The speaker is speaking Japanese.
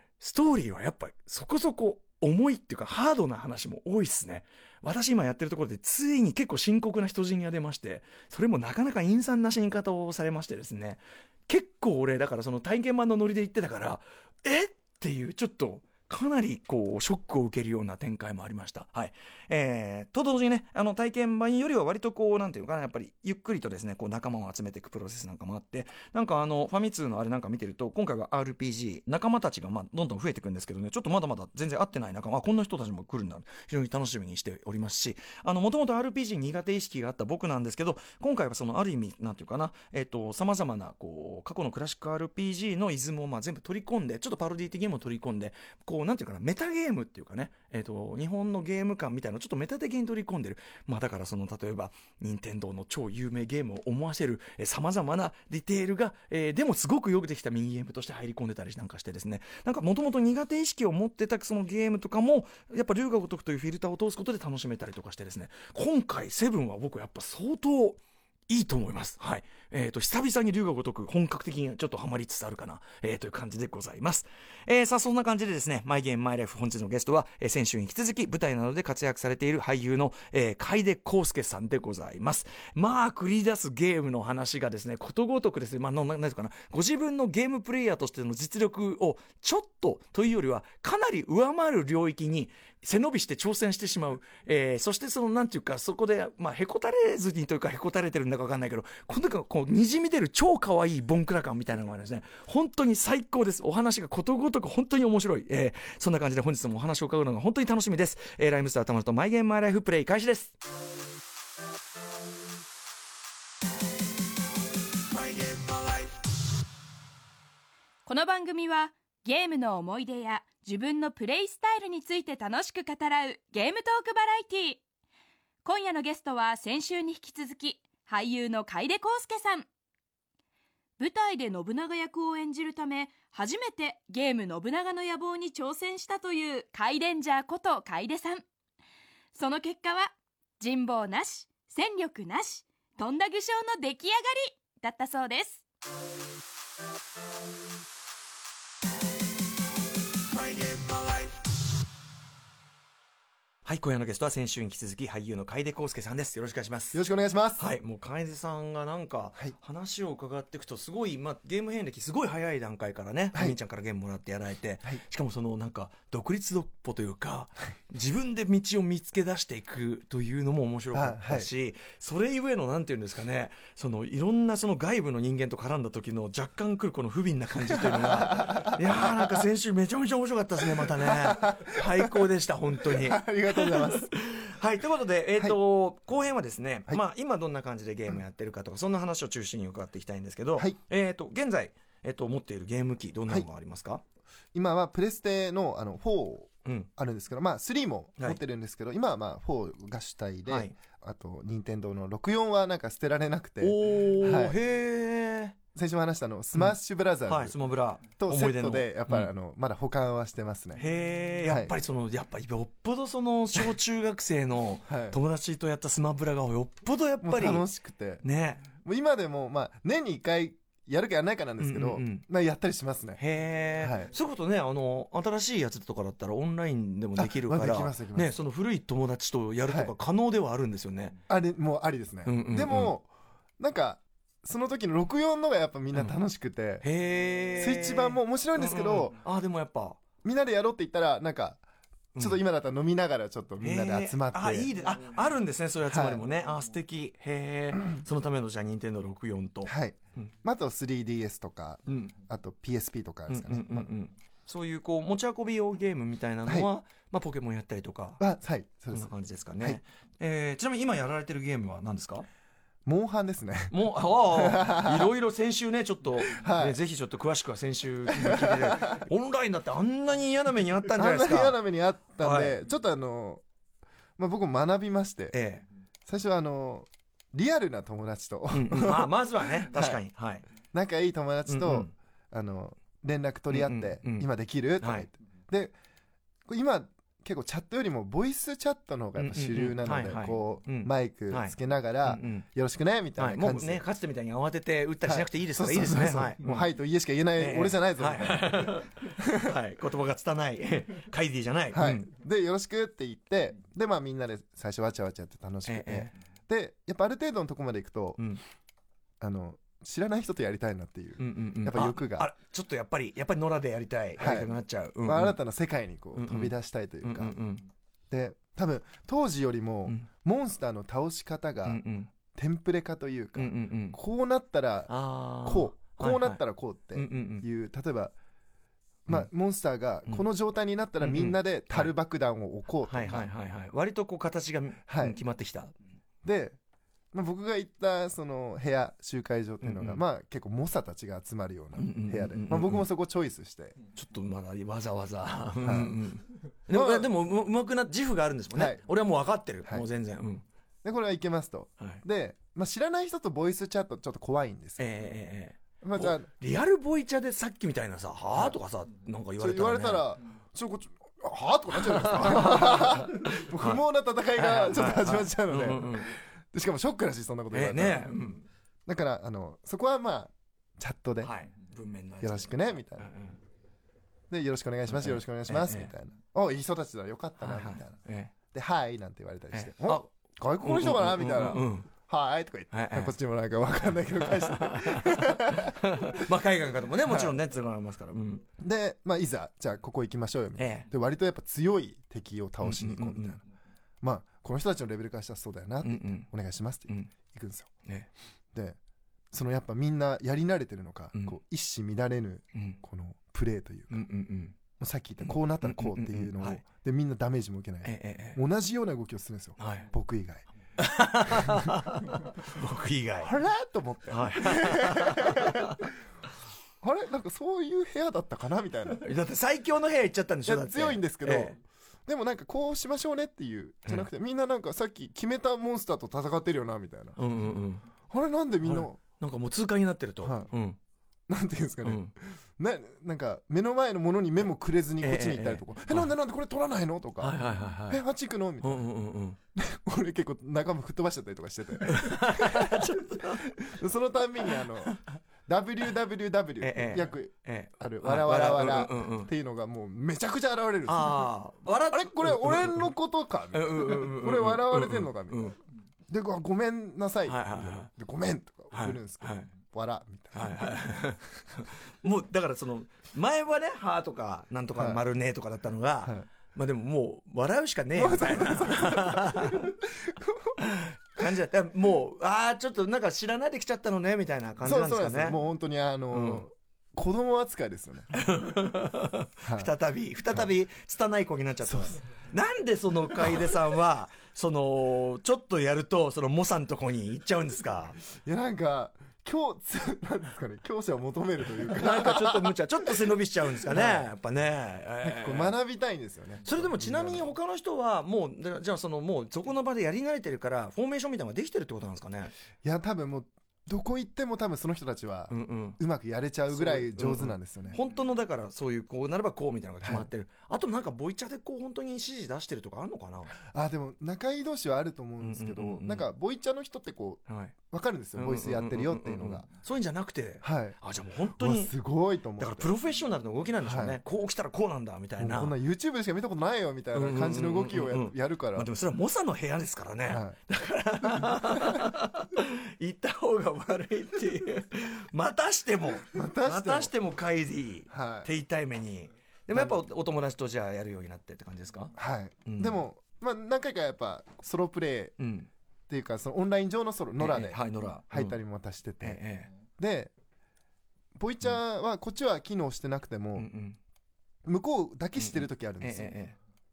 ストーリーはやっぱりそこそこ重いっていうかハードな話も多いっすね。私今やってるところでついに結構深刻な人死にが出まして、それもなかなか陰惨な死に方をされましてですね。結構俺、だからその体験版のノリで言ってたから、えっていう、ちょっと、かなりこう、ショックを受けるような展開もありました。はい。えー、と同時にね、あの体験版よりは割とこう、なんていうかな、やっぱりゆっくりとですね、こう仲間を集めていくプロセスなんかもあって、なんかあの、ファミ通のあれなんか見てると、今回は RPG、仲間たちがまあ、どんどん増えていくんですけどね、ちょっとまだまだ全然合ってない仲間、あこんな人たちも来るんだ、非常に楽しみにしておりますし、あの、もともと RPG 苦手意識があった僕なんですけど、今回はその、ある意味、なんていうかな、えっ、と、様々な、こう、過去のクラシック RPG のイズムをまあ全部取り込んで、ちょっとパロディ的にも取り込んで、こう、なんていうかな、メタゲームっていうかね、えっ、と、日本のゲーム感みたいなのをちょっとメタ的に取り込んでる。まあだからその、例えば、任天堂の超有名ゲームを思わせる、えー、様々なディテールが、えーでもすごくよくできたミニゲームとして入り込んでたりなんかしてですね、なんかもともと苦手意識を持ってたそのゲームとかも、やっぱ龍が如くというフィルターを通すことで楽しめたりとかしてですね、今回セブンは僕やっぱ相当、いいと思います。はい。えっ、と、久々に龍が如く本格的にちょっとハマりつつあるかな、えーという感じでございます。えーさあ、そんな感じでですね、マイゲームマイライフ本日のゲストは、えー先週に引き続き舞台などで活躍されている俳優の、えー、楓康介さんでございます。まあ、繰り出すゲームの話がですね、ことごとくですね、まあ、ななんていうかな、ご自分のゲームプレイヤーとしての実力をちょっとというよりは、かなり上回る領域に背伸びして挑戦してしまう。えーそしてその、なんていうか、そこで、まあ、へこたれずにというか、へこたれてるんだかわかんないけど、この時のこう、にじみ出る超可愛いボンクラ感みたいなのがですね、本当に最高です。お話がことごとく本当に面白い。えーそんな感じで本日もお話を伺うのが本当に楽しみです。えーライムスター頭とマイゲームマイライフプレイ開始です。この番組はゲームの思い出や自分のプレイスタイルについて楽しく語らうゲームトークバラエティー今夜のゲストは先週に引き続き俳優の楓康介さん舞台で信長役を演じるため初めてゲーム信長の野望に挑戦したというカイレンジャーこと楓さんその結果は人望なし戦力なしとんだ具象の出来上がりだったそうですはい、今夜のゲストは先週に引き続き俳優の楓康介さんです。よろしくお願いします。よろしくお願いします。はい、もう楓さんがなんかはい話を伺っていくとすごい、まあ、ゲーム遍歴すごい早い段階からね、はいみーちゃんからゲームもらってやられて、はいしかもそのなんか独立独歩というか、自分で道を見つけ出していくというのも面白かったし、それゆえのなんていうんですかねそのいろんなその外部の人間と絡んだ時の若干来るこの不憫な感じというの がいやーなんか先週めちゃめちゃ面白かったですねまたね最高でした本当に。ありがとうござい ます。はい、ということで、えっ、と、後編はですね、はいまあ、今どんな感じでゲームやってるかとか、そんな話を中心に伺っていきたいんですけど、はいえっ、と、現在、えっ、と、持っているゲーム機、どんなのがありますか、今はプレステのあの4うん。あるんですけど、まあ3も持ってるんですけど、今はまあ4が主体で、はいあと任天堂の64はなんか捨てられなくて、おー、はいへー。先週も話したあのスマッシュブラザはーい、ズスモブラ。とセット思いで出のやっぱりうんあのまだ保管はしてますね、へえ、はいやっぱりその、やっぱよっぽどその、小中学生のはい、友達とやったスマブラがよっぽどやっもぱうり、楽しくてね。もう今でもまあ年に1回やるかやらないかなんですけうど、んうんうんまあ、やったりしますねへえ、はいそういうことね、あの、新しいやつとかだったらオンラインでもできるかあら、できますできますね、その古い友達とやるとはかい可能ではあるんですよね。あれもうありですね、うんうんうんでもなんかその時の64のがやっぱみんな楽しくて、へえ。スイッチ版も面白いんですけど、うんうんあ、でもやっぱ、みんなでやろうって言ったらなんかちょっとうん今だったら飲みながらちょっとみんなで集まって、へーあいいでああるんですねそういう集まりもね、あ素敵へえ、そのためのじゃあ任天堂64と、はいうんまあ、あと 3DS とかうんあと PSP とかうでんすかね、うんうんうんそういうこう持ち運び用ゲームみたいなのは、まあ、ポケモンやったりとかまあはいそそうんですな感じですかね、はいえーちなみに今やられてるゲームは何ですかモンハンですねもう ああいろいろ先週ねちょっと、はいねぜひちょっと詳しくは先週聞い ててオンラインだってあんなに嫌な目にあったあんんじゃないでなすに嫌かな目にあったんで、はちょっとあの、まあ、僕も学びましてえ最初はあのリアルな友達とえうんうんまあまずはね確かにはい、仲いい友達と、うんうんあの連絡取り合って、うんうんうん今できるとか言って、でこう今結構チャットよりもボイスチャットの方がやっぱ主流なのうんうんうんではいはいこううんマイクつけながらうんうん「よろしくね」みたはいい、なもう感じで、ね、かつてみたいに慌てて打ったりしなくていいですから、はいいですね。そうそうそうはい。もう「はい」と「いいえ」しか言えない、ええ俺じゃないぞ、はいみたいなはい。言葉が拙い。 カイディじゃない。はいうんで「よろしく」って言ってでまあみんなで最初わちゃわちゃやって楽しくて、ええでやっぱある程度のとこまで行くと、うんあの知らない人とやりたいなっていう、うんうんうんやっぱ欲がああちょっとやっぱり、やっぱり野良でやりたい。はいやりたくなっちゃう。うんうんまあ、新たな世界にこうんううん飛び出したいといううんか、うんで多分当時よりうも、ん。モンスターの倒し方うんうがんテンプレ化というか、うんうんうん。こうなったらああ。こうはいこうなったらこうってうんいう、うんうん。例えば、まあ、モンスターがうんこの状態になったらみんなで樽爆弾を置こうとか、はいはいはいはい。割とこう形がうんはい決まってきた。で、まあ、僕が行ったその部屋集会所っていうのが、うんうんまあ、結構猛者たちが集まるような部う屋で、んうんうんうんまあ、僕もそこチョイスして、ちょっとまだわざわざ。うんいうんでも、まあでも、ううまくな、自負があるんですもんね。はい俺はもう分かってる。はいもう全然。うん。でこれはいけますとはい。で、まあ、知らない人とボイスチャットちょっと怖いんですええよ、ええええ。まあ、じゃあリアルボイチャでさっきみたいなさ、はあとかさ、なんか言われた言わら、れね。たら、ちょ、こっち、はぁとかなっ ちゃうんですか不毛な戦いがちょっと始まっちゃうのうんうんでうんで。しかもショックらしい、そんなこと言わえれたらねうんだから、あの、そこはまあ、チャットで、よはい。文面のやつろしくね、みたいな。で、よろしくお願いします、よろしくお願いします、ええみたいな。お、いい人たちだ、よかったな、みたいな。えで、はい、なんて言われたりしてえ。えお外国の人かなみたいなうんうんうんうん。はい、とか言っええて。こっちもなんかわかんないけど返して。 まあ、海外の方もね、もちろんね、つながりますから。うん。で、まあ、いざ、じゃあ、ここ行きましょうよ、みたいな。ええ。で、割とやっぱ強い敵を倒しに行こう、みうんうたいんな。まあ、この人たちのレベルからしたらそうだよなってう、んお願いしますってうん。うん。行くんですよ。ね。でそのやっぱみんなやり慣れてるのか、うんこう一糸乱れぬうん。このプレーというか、うんもうんうん。うさっき言ったこうなったらこうっていうのうんうんうんうを、んはいでみんなダメージも受けない、ええええ。同じような動きをするんですよはい。僕以外僕以外。あれと思ってあはれなんかそういう部屋だったかなみたいない い。だって最強の部屋行っちゃったんでしょだやって強いんですけど、えでもなんかこうしましょうねっていうじゃなくて、みんななんかさっき決めたモンスターと戦ってるよなみたいなえうんうんうん。あれなんでみんな、はなんかもう通過になってると。はうん。なんていうんですかうね、ん。ななんか目の前のものに目もくれずにこっちに行ったりとか「えええなんでなんでこれ取らないの?」とか「はいはいはいはえい。あっち行くの?」みたいなう。んうんうんうん。俺結構仲間吹っ飛ばしちゃったりと かしててそのたんびにあの WWW ええ約ええ。ある「はわいらわらわら」うんうんうんっていうのがもうめちゃくちゃ現れるんですよああ、笑っあれこれ俺のことかみたいなこ これ笑われてんのかみたいなな。でごごめんなさい」みはいたはいいはいなでごめん」とかはい送るんですけどはい「わら」みたいはいなはい。 もうだからその前はね「は」とか「なんとかはい丸ね」とかだったのが、はいまあでももう笑うしか ねえみたいな感じだったもうああちょっとなんか知らないで来ちゃったのねみたいな感じそなうんそでうすかなんですねよもう本当にあの子供扱いですよねはい再び再び拙い子になっちゃったなんでその楓さんはそのちょっとやるとそのモさんとこに行っちゃうんですかいやなんか強つなんですかね強者を求めるとい うかなんかちょっと無茶、ちょっと背伸びしちゃうんですかね、やっぱね。えこうー学びたいんですよねそれでもちなみに他の人はもうだじゃあそのもうそこの場でやり慣れてるからフォーメーションみたいなのができてるってことなんですかねいや多分もうどこ行っても多分その人たちはうんうんうまくやれちゃうぐらい上手なんですよね、本当のだからそういうこうなればこうみたいなのが決まってる、あとなんかボイチャでこう本当に指示出してるとかあるのかな、あでも仲居同士はあると思うんですけど、うんうんうんうんなんかボイチャの人ってこはい、う分かるんですよボイスやってるよっていうのが、んんんんそういうんじゃなくてはいあじゃあもう本当本にすごいと思ってだからプロフェッショナルの動きなんでしょうね、はいこう来たらこうなんだみたいもうなこんな YouTube でしか見たことないよみたいな感じの動きをうんうや,、んうんうんやるから、まあ、でもそれは猛者の部屋ですからね、はい行った方が悪いって いうまたしてもまたしてももカイディ、はい手痛い目にでもやっぱおお友達とじゃあやるようになってって感じですかはい、うんでも、まあ、何回かやっぱソロプレイっうんていうかそのオンライン上のソロノラえでえはい野良入ったりも、もまたしてて、うんえでボイチャはこっちは機能してなくてえうも、んうん向こうだけしてる時あるんええですよ、ええ